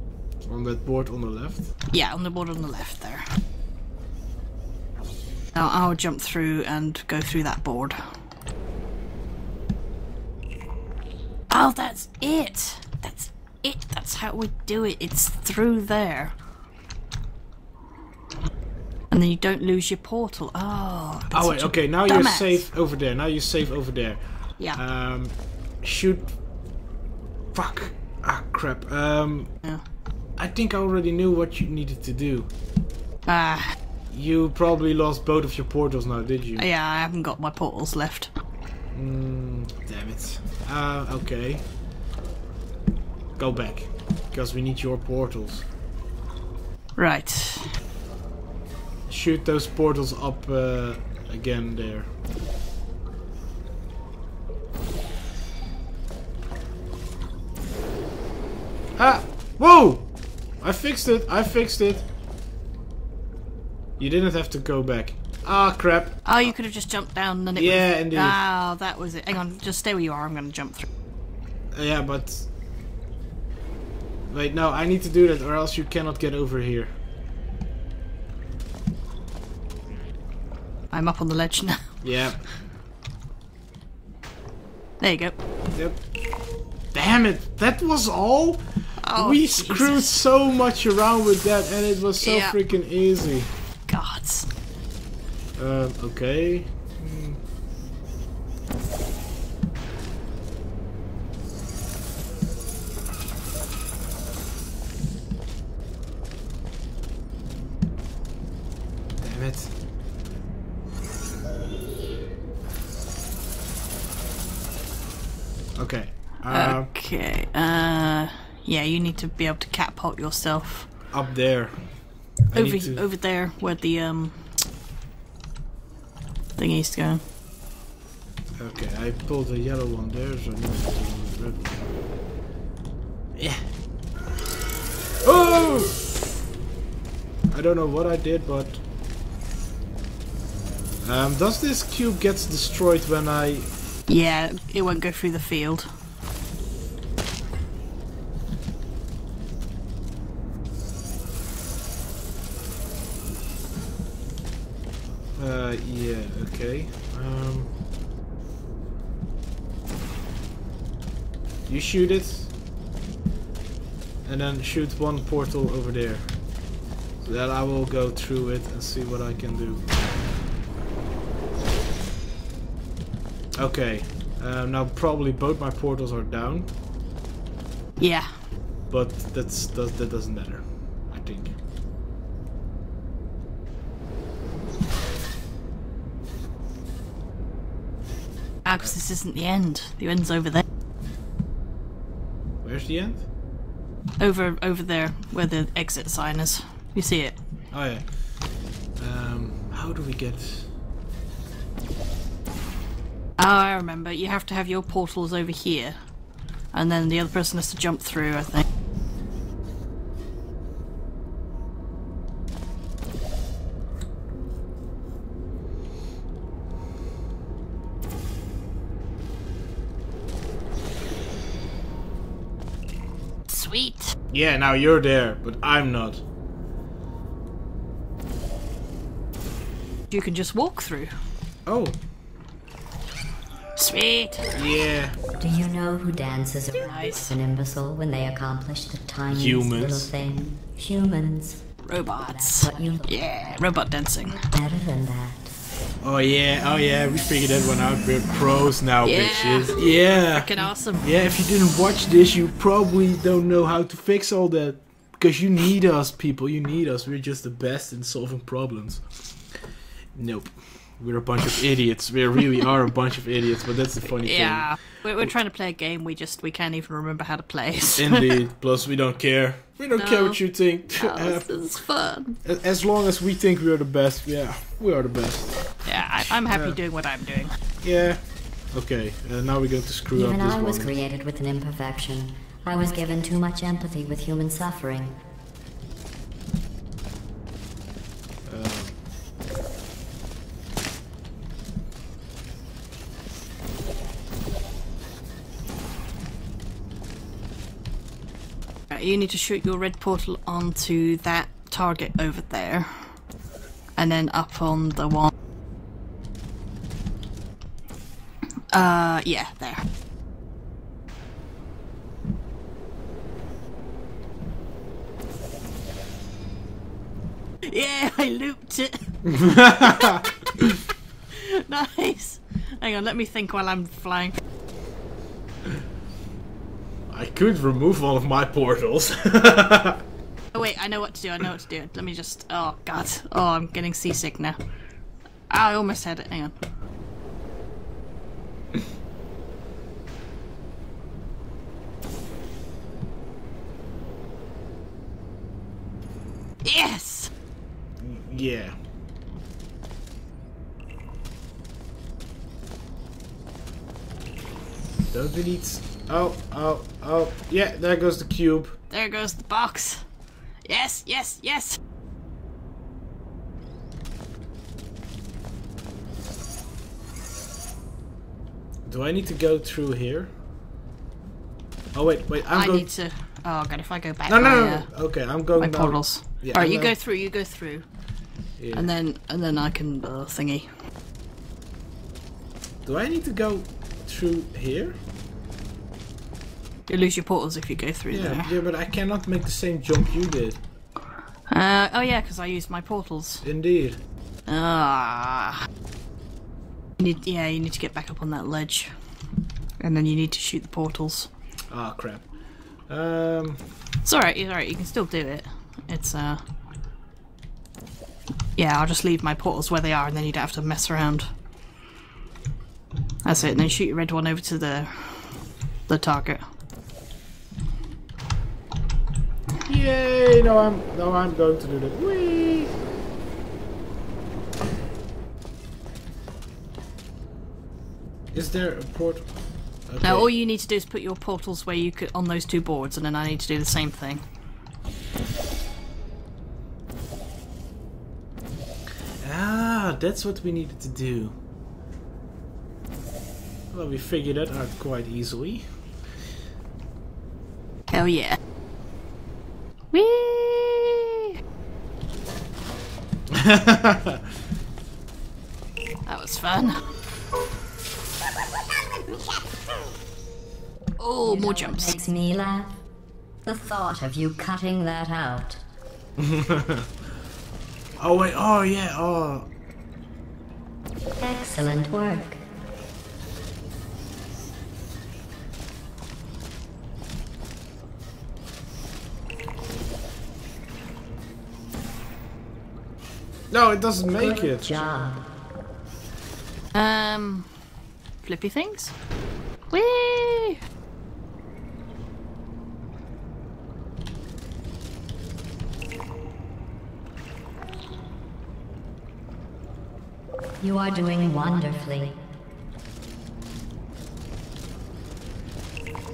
on that board on the left. Yeah, on the board on the left there. Now I'll jump through and go through that board. Oh, that's it! That's it! That's how we do it. It's through there. And then you don't lose your portal. Oh. Oh wait, okay. Now you're safe over there. Now you're safe over there. Yeah. Um, shoot. Fuck. Ah, crap. Um, yeah. I think I already knew what you needed to do. Ah, You probably lost both of your portals now, did you? yeah, I haven't got my portals left. Mm, damn it. Uh, okay. Go back. Because we need your portals. Right. Shoot those portals up uh, again there. Ah! Whoa! I fixed it! I fixed it! You didn't have to go back. Ah, crap. Oh, you could have just jumped down and then it Yeah, would've- indeed. Ah, that was it. Hang on, just stay where you are. I'm going to jump through. Yeah, but... Wait, no, I need to do that or else you cannot get over here. I'm up on the ledge now. Yeah. There you go. Yep. Damn it! That was all? Oh, we Jesus. screwed so much around with that and it was so Yeah. freaking easy. Gods. Um, okay. Yeah, you need to be able to catapult yourself up there. I over to- over there where the um thingy's going. Okay, I pulled the yellow one there, so I need to do the red one. Yeah. Oh! I don't know what I did, but Um, does this cube get destroyed when I... Yeah, it won't go through the field. Uh, yeah, okay. Um, you shoot it, and then shoot one portal over there. So that I will go through it and see what I can do. Okay, um, now probably both my portals are down, Yeah. but that's that, that doesn't matter, I think. Ah, because this isn't the end. The end's over there. Where's the end? Over, over there, where the exit sign is. You see it? Oh yeah. Um, how do we get? Oh, I remember. You have to have your portals over here. And then the other person has to jump through, I think. Yeah, now you're there, but I'm not. You can just walk through. Oh, Sweet. yeah. Do you know who dances around Nice. an imbecile when they accomplish the tiniest Humans. little thing? Humans. Robots. What you Yeah, robot dancing. better than that. Oh yeah, oh yeah, we figured that one out. We're pros now, Yeah. bitches. Yeah. Freaking awesome. Yeah, if you didn't watch this, you probably don't know how to fix all that. Because you need us, people. You need us. We're just the best in solving problems. Nope. We're a bunch of idiots. We really are a bunch of idiots, but that's the funny thing. Yeah, we're, we're trying to play a game. We just we can't even remember how to play. thing. Indeed. Plus, we don't care. We don't care what you think. Oh, this is fun. As long as we think we are the best, yeah, we are the best. Yeah, I, I'm happy Yeah. doing what I'm doing. Yeah. Okay, uh, now we're going to screw Even up this I was one. created with an imperfection. I was given too much empathy with human suffering. You need to shoot your red portal onto that target over there, and then up on the one. Uh, yeah, there. Yeah, I looped it. nice. Hang on, let me think while I'm flying. I could remove all of my portals. Oh wait, I know what to do. I know what to do. Let me just. Oh god. Oh, I'm getting seasick now. Ah, I almost had it. Hang on. Yes. yeah. Don't we need... s- Oh, oh, oh. Yeah, there goes the cube. There goes the box. Yes, yes, yes. Do I need to go through here? Oh, wait, wait. I'm i going... need to. Oh god, if I go back. No, no, my, no, uh. Okay, I'm going my down. portals. Yeah, All right, I'm you go through. You go through, Yeah. and then and then I can uh, thingy. Do I need to go through here? You lose your portals if you go through Yeah, there. yeah, but I cannot make the same jump you did. Uh, oh yeah, because I used my portals. Indeed. Ah. You need, yeah, you need to get back up on that ledge, and then you need to shoot the portals. Ah, crap. Um, It's alright. It's alright. You can still do it. It's uh. Yeah, I'll just leave my portals where they are, and then you don't have to mess around. That's it. And then shoot your red one over to the the target. Yay! No, I'm no, I'm going to do that. Whee! Is there a port? Okay. Now all you need to do is put your portals where you could on those two boards, and then I need to do the same thing. Ah, Ah, that's what we needed to do. Well, we figured that out quite easily. Hell yeah. Whee! That was fun. Oh, more jumps. Makes me laugh. The thought of you cutting that out. oh wait, oh yeah, oh. Excellent work. No, it doesn't make Good it. job. Um, flippy things. Whee! You are doing wonderfully.